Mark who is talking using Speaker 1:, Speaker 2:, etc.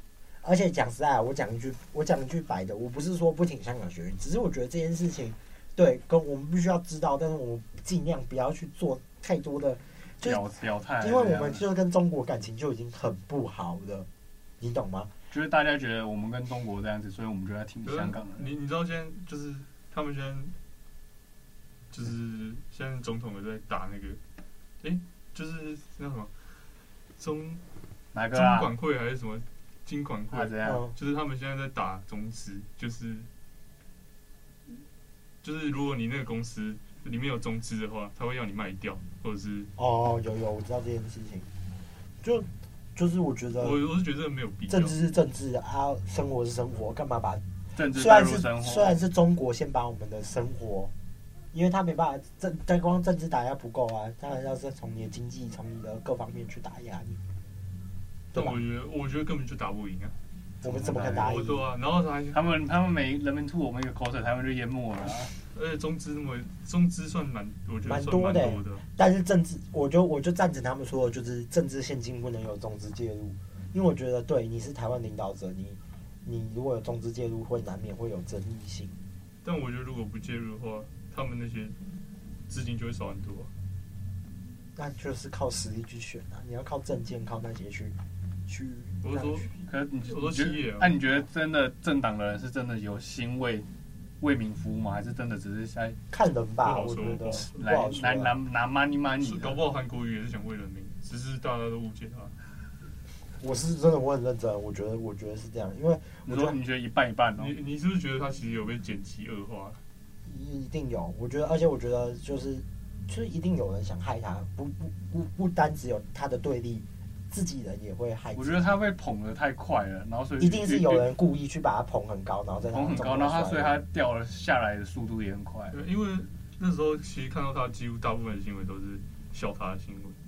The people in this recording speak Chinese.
Speaker 1: 而且讲实在的，我讲一句我讲一句白的，我不是说不挺香港学运，只是我觉得这件事情对跟我们必须要知道，但是我们尽量不要去做太多的，就是
Speaker 2: 表表态这
Speaker 1: 因
Speaker 2: 样，
Speaker 1: 为我们就是跟中国感情就已经很不好了，你懂吗？
Speaker 2: 就是大家觉得我们跟中国这样子，所以我们就要挺香港人。
Speaker 3: 啊你你知道现在就是他们现在就是现在总统也在打那个，哎，就是那什么中
Speaker 2: 哪个
Speaker 3: 中
Speaker 2: 啊？
Speaker 3: 管会还是什么金管
Speaker 2: 啊
Speaker 3: 会，
Speaker 2: 怎样？
Speaker 1: 嗯
Speaker 3: 就是他们现在在打中资，就是就是如果你那个公司里面有中资的话，他会要你卖掉，或者是
Speaker 1: 哦，有有，我知道这件事情，就就是我觉得
Speaker 3: 我我是觉得这个没有必
Speaker 1: 啊
Speaker 3: 要
Speaker 1: 政。治是政治啊，生活是生活，干嘛把
Speaker 2: 政治
Speaker 1: 虽
Speaker 2: 带
Speaker 1: 然
Speaker 2: 入
Speaker 1: 是
Speaker 2: 生
Speaker 1: 虽然
Speaker 2: 活，
Speaker 1: 是中国先把我们的生活，因为他没办法政，但光政治打压不够啊，当然要是从你的经济，从你的各方面去打压你，对
Speaker 3: 但
Speaker 1: 吧哎
Speaker 3: 我？觉得我觉得根本就打不赢啊，
Speaker 1: 我们怎么可能打赢
Speaker 3: 我？对啊，然后还
Speaker 2: 他们他们每人民吐我们一个口水，他们就淹没了啊、
Speaker 3: 而且中资那么中资算蛮，我觉得
Speaker 1: 蛮
Speaker 3: 算
Speaker 1: 多
Speaker 3: 蛮
Speaker 1: 的欸
Speaker 3: 多的，啊
Speaker 1: 但是政治，我就我就赞成他们说的，就是政治现金不能有中资介入，因为我觉得对你是台湾领导者，你你如果有中资介入，会难免会有争议性。
Speaker 3: 但我觉得如果不介入的话，他们那些资金就会少很多啊、
Speaker 1: 那就是靠实力去选啊！你要靠证件，靠那些去去。
Speaker 3: 我是说
Speaker 2: 可是你
Speaker 3: 我说
Speaker 2: 你觉
Speaker 3: 企业
Speaker 2: 得
Speaker 3: 啊，
Speaker 2: 那、你觉得真的政党的人是真的有心为为民服务吗？还是真的只是在
Speaker 1: 看人吧，
Speaker 3: 不好
Speaker 1: 我
Speaker 3: 说
Speaker 1: 觉得不
Speaker 2: 来
Speaker 1: 好说
Speaker 2: 来拿
Speaker 1: 啊。
Speaker 2: 拿 money
Speaker 3: 是
Speaker 2: money？
Speaker 3: 搞不好韩国瑜也是想为人民，只是大家都误解他。
Speaker 1: 我是真的我很认真，啊我觉得我觉得是这样，因为
Speaker 2: 你说你觉得一半一半哦？
Speaker 3: 你你是不是觉得他其实有被剪辑恶化？
Speaker 1: 一定有，我觉得，而且我觉得就是就是一定有人想害他，不不不不单只有他的对立，自己人也会害自己。
Speaker 2: 我觉得他被捧得太快了，然后所以
Speaker 1: 一定是有人故意去把他捧很高，然后再让
Speaker 2: 捧很高，
Speaker 1: 中国
Speaker 2: 然后他
Speaker 1: 摔
Speaker 2: 所以他掉了下来的速度也很快。
Speaker 3: 对，因为那时候其实看到他几乎大部分的新闻都是笑他的新闻，